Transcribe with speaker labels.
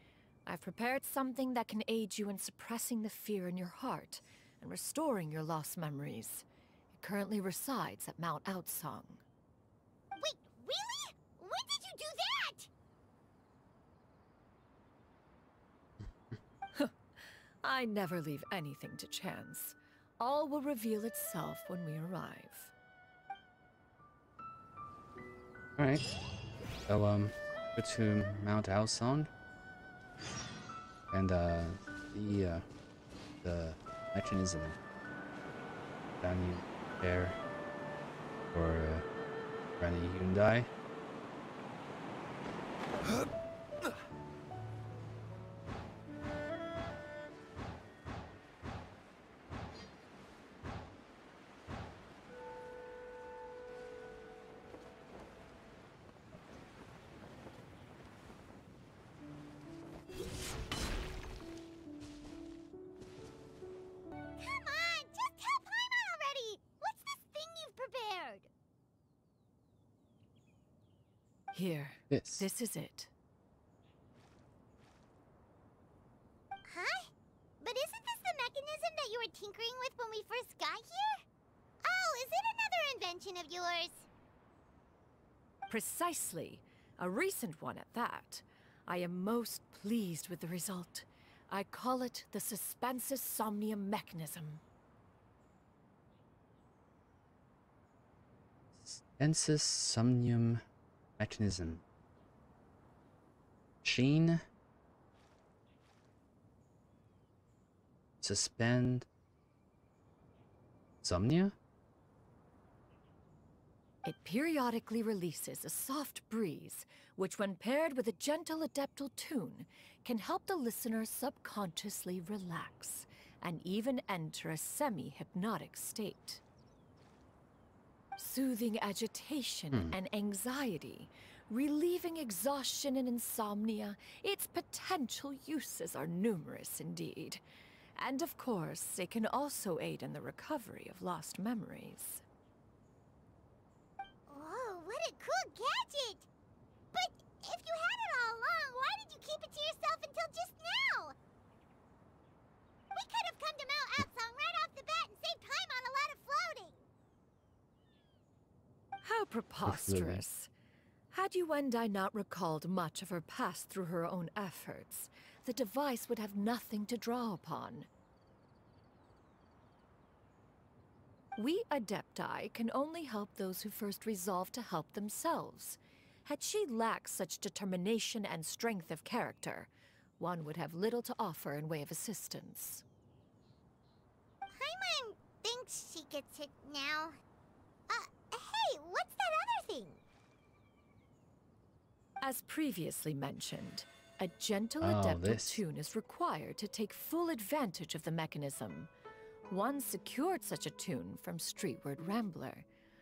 Speaker 1: I've prepared something that can aid you in suppressing the fear in your heart and restoring your lost memories. It currently resides at Mount Aocang.
Speaker 2: wait, really? When did you do that?
Speaker 1: I never leave anything to chance. All will reveal itself when we arrive.
Speaker 3: Alright. So, um, go to Mount Aocang. And, uh, the, uh, the mechanism. Danny there for uh, Granny Hyundai.
Speaker 1: Here,
Speaker 3: This.
Speaker 1: this is it.
Speaker 2: Huh? But isn't this the mechanism that you were tinkering with when we first got here? Oh, is it another invention of yours?
Speaker 1: Precisely. A recent one at that. I am most pleased with the result. I call it the Suspensus Somnium mechanism.
Speaker 3: Ensis Somnium Mechanism. Sheen. Suspend. Somnia?
Speaker 1: It periodically releases a soft breeze, which, when paired with a gentle adeptal tune, can help the listener subconsciously relax and even enter a semi hypnotic state. Soothing agitation
Speaker 3: Hmm.
Speaker 1: and anxiety, relieving exhaustion and insomnia, its potential uses are numerous indeed. And of course, it can also aid in the recovery of lost memories.
Speaker 2: Whoa, what a cool gadget! But if you had it all along, why did you keep it to yourself until just now? We could have come to Mount Aocang right off the bat and saved time on a lot of floating.
Speaker 1: How preposterous. Had Yuandai not recalled much of her past through her own efforts, the device would have nothing to draw upon. We Adepti can only help those who first resolve to help themselves. Had she lacked such determination and strength of character, one would have little to offer in way of assistance.
Speaker 2: Paimon thinks she gets it now. Hey, what's that other thing?
Speaker 1: As previously mentioned, a gentle
Speaker 3: Oh,
Speaker 1: adeptal tune is required to take full advantage of the mechanism. One secured such a tune from Streetward Rambler.